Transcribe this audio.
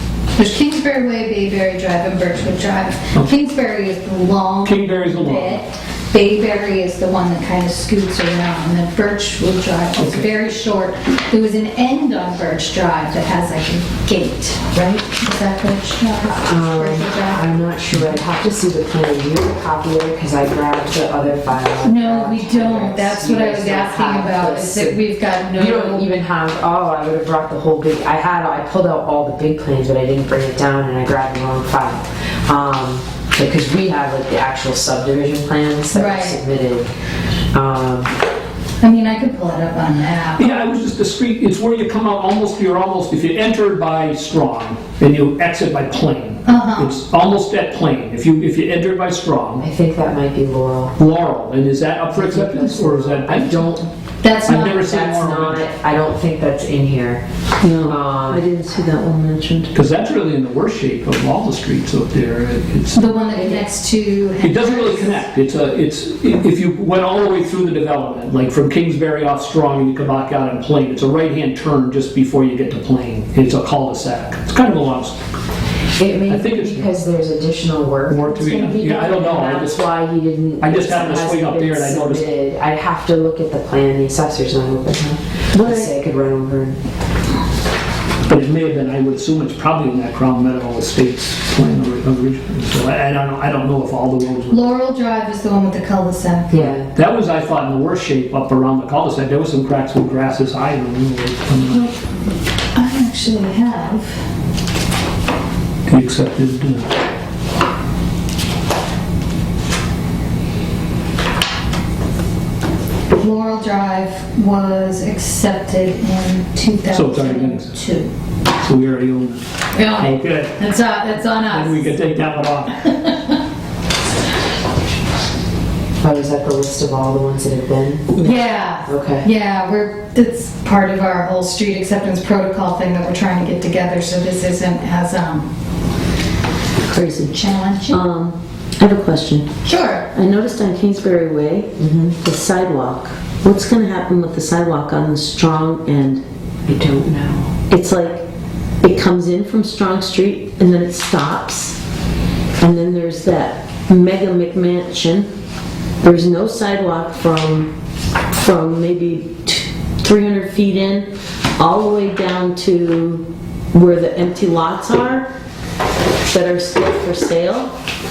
There's Kingsbury Way, Bayberry Drive, and Birchwood Oh. Drive. Kingsbury is the long Kingsbury's the long. bit. Bayberry is the one that kind of scoots around, and then Birchwood Drive is Okay. very short. There was an end on Birch Drive that has like a gate, right? Is that Birch Uh, Drive? Um, Birchwood Drive? I'm not sure, I'd have to see the plan, do you have a copy of it, because I grabbed the other file. No, we don't. That's what I was asking about, is that we've got You don't no, even have, oh, I would have brought the whole big, I had, I pulled out all the big plans, but I didn't bring it down, and I grabbed the wrong file. Um, because we have like the actual subdivision plans that Right. were submitted. Um, I mean, I could pull it up on that. Yeah, I was just the street, it's where you come out almost, you're almost, if you enter by Strong and you exit by Plain. Uh-huh. It's almost at Plain, if you, if you enter by Strong, I think that might be Laurel. Laurel, and is that up for acceptance or is that? I don't, That's I've not, never seen that's Laurel. not, I don't think that's in here. No, Um, I didn't see that one mentioned. Because that's really in the worst shape of all the streets up there. It- It's, the one that connects to. it doesn't really connect. It's a, it's, if you went all the way through the development, like from Kingsbury off Strong and you come back out on Plain, it's a right-hand turn just before you get to Plain. It's a cul-de-sac. It's kind of a long, It I may think it's- be because there's additional work. Work to that's be gonna done. Yeah, I don't know. I and That's just- why he didn't. I just happened to it swing up hasn't there and I been noticed- submitted. I'd have to look at the plan, the assessor's not open. huh? What I- Let's say I could run over and. But it may have been, I would assume it's probably in that Crown Medical Estates plan or- originally. So I, I don't, know- I don't know if all the roads were. Laurel Drive is the one with the cul-de-sac. Yeah. That was, I thought, in the worst shape up around the cul-de-sac. There was some cracks where grass is high and we were coming up. I actually have. He accepted. uh, Laurel Drive was accepted in So it's already been accepted. 2002. So we already own it. Yeah, Okay. that's, on- that's on Then we us. could take that one off. Oh, is that the list of all the ones that have been? Yeah, Okay. yeah, we're, it's part of our whole street acceptance protocol thing that we're trying to get together, so this isn't as, um, Crazy. challenging. Um, I have a question. Sure. I noticed on Kingsbury Way, Mm-hmm. the sidewalk, what's gonna happen with the sidewalk on the strong end? I don't know. It's like, it comes in from Strong Street and then it stops. And then there's that mega McMansion. There's no sidewalk from, from maybe t- 300 feet in, all the way down to where the empty lots are that are still for sale.